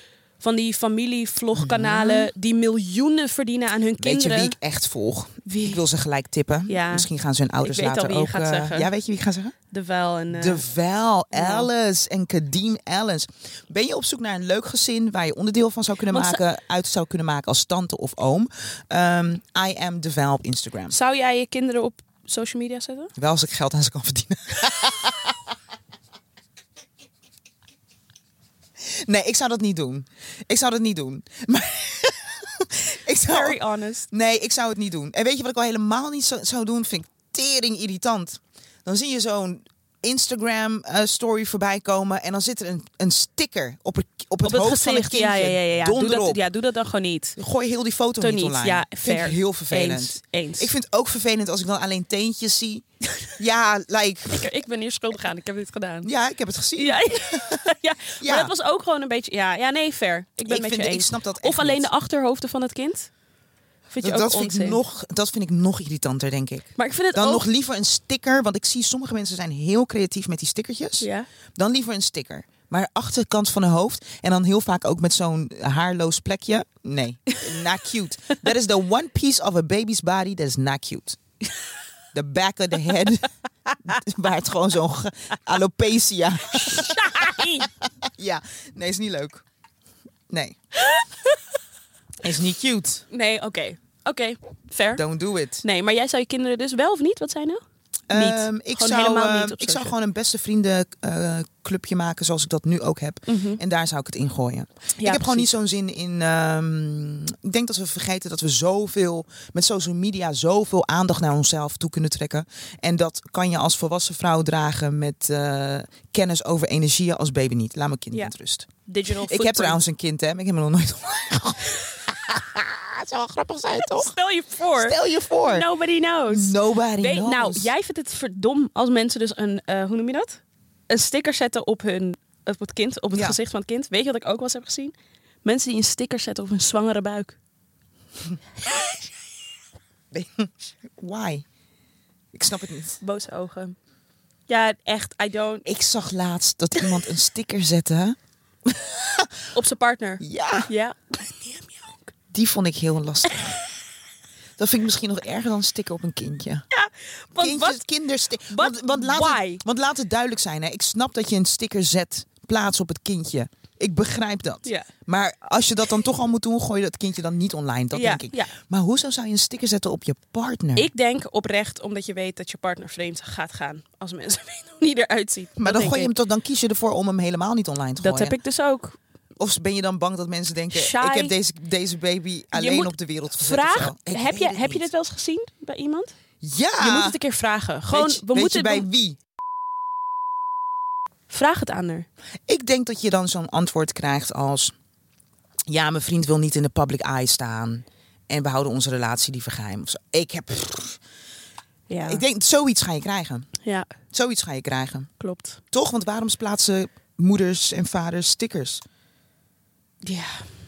van die familievlogkanalen die miljoenen verdienen aan hun Weet je kinderen. wie ik echt volg? Wie? Ik wil ze gelijk tippen. Ja. Misschien gaan ze hun ouders Ik weet al later wie je ook. gaat eh, zeggen. ja, weet je wie ik ga zeggen? De wel en... eh, De Val, Alice en Kadeem Alice. Ben je op zoek naar een leuk gezin waar je onderdeel van zou kunnen Want ze- maken, uit zou kunnen maken als tante of oom? Ehm, I am de Val op Instagram. Zou jij je kinderen op social media zetten? Wel als ik geld aan ze kan verdienen. Nee, ik zou dat niet doen. Ik zou dat niet doen. Maar ik zou, Very honest. Nee, ik zou het niet doen. En weet je wat ik al helemaal niet zo- zou doen? Vind ik tering irritant. Dan zie je zo'n Instagram eh, story voorbij komen en dan zit er een, een sticker op het, op het, op het hoofd gezicht. van een Ja, kindje. ja, ja, ja. Doe Donder dat, op. ja, doe dat dan gewoon niet. Gooi heel die foto Doe niet niet. online. Ja, vind fair. ik heel vervelend. Eens, eens. Ik vind het ook vervelend als ik dan alleen teentjes zie. ja, like, Ik, ik ben hier schuldig aan. Ik heb dit gedaan. Ja. ja, ik heb het gezien. Ja, ja. Ja. maar dat was ook gewoon een beetje... Ja, ja nee, fair. Ik ben Ik met vind- je ik eens. snap dat of echt alleen niet. de achterhoofden van het kind. Vind je dat, ook dat vind ik onzin. Oh. nog, dat vind ik nog irritanter, denk ik. Maar ik vind het Dan ook... nog liever een sticker, want ik zie sommige mensen zijn heel creatief met die stickertjes. Ja. Dan liever een sticker. Maar achterkant van een hoofd. En dan heel vaak ook met zo'n haarloos plekje. Nee, not cute. That is the one piece of a baby's body that is not cute. The back of the head. Waar het gewoon zo'n ge- alopecia. Ai. Ja, nee, is niet leuk. Nee. Is niet cute. Nee, oké. Oké, fair. Don't do it. Nee, maar jij zou je kinderen dus wel of niet? Wat zijn nou? Niet. Ehm, ik Gewoon zou, helemaal ehm, niet op ik zou social. gewoon een beste vrienden eh, clubje maken zoals ik dat nu ook heb. Mhm. En daar zou ik het in gooien. ik heb gewoon niet zo'n zin in. ehm, ik denk dat we vergeten dat we zoveel met social media zoveel aandacht naar onszelf toe kunnen trekken. En dat kan je als volwassen vrouw dragen met eh, kennis over energieën als baby niet. Laat mijn kind Ja. met rust. Digital Ik heb footprint. trouwens een kind, hè? maar Ik heb hem nog nooit online gehad. Het zou wel grappig zijn, toch? Stel je voor. Stel je voor. Nobody knows. Nobody Nou, Weet- knows. nou, jij vindt het verdom als mensen dus een, eh, hoe noem je dat? Een sticker zetten op hun, op het kind, op het Ja. gezicht van het kind. Weet je wat ik ook wel eens heb gezien? Mensen die een sticker zetten op hun zwangere buik. Why? Ik snap het niet. Boze ogen. Ja, echt, I don't. Ik zag laatst dat iemand een sticker zette. Op zijn partner. Ja. Ja. Die vond ik heel lastig. Dat vind ik misschien nog erger dan stikken op een kindje. Want Kindjes, wat? kinderstick- wat- Want, want, laat why? het, want laat het duidelijk zijn. Hè. Ik snap dat je een sticker zet, plaats op het kindje. Ik begrijp dat. Ja. Maar als je dat dan toch al moet doen, gooi je dat kindje dan niet online. Dat Ja, denk ik. ja. Maar hoezo zou je een sticker zetten op je partner? Ik denk oprecht omdat je weet dat je partner vreemd gaat gaan. Als mensen weten hoe die eruit ziet. maar Dat dan, denk gooi je hem ik. toch, dan kies je ervoor om hem helemaal niet online te Dat gooien. heb ik dus ook. Of ben je dan bang dat mensen denken, Shy. ik heb deze, deze baby alleen moet- op de wereld gezet of Vraag, zo? Ik heb weet je, het heb je niet. dit wel eens gezien bij iemand? Ja! Je moet het een keer vragen. Gewoon, Weet je- we weet moeten je bij wie? Vraag het aan haar. Ik denk dat je dan zo'n antwoord krijgt als... Ja, mijn vriend wil niet in de public eye staan. En we houden onze relatie liever geheim. Of zo. Ik heb... Ja, Ik denk, zoiets ga je krijgen. ja Zoiets ga je krijgen. klopt. Toch? Want waarom plaatsen moeders en vaders stickers? Ja.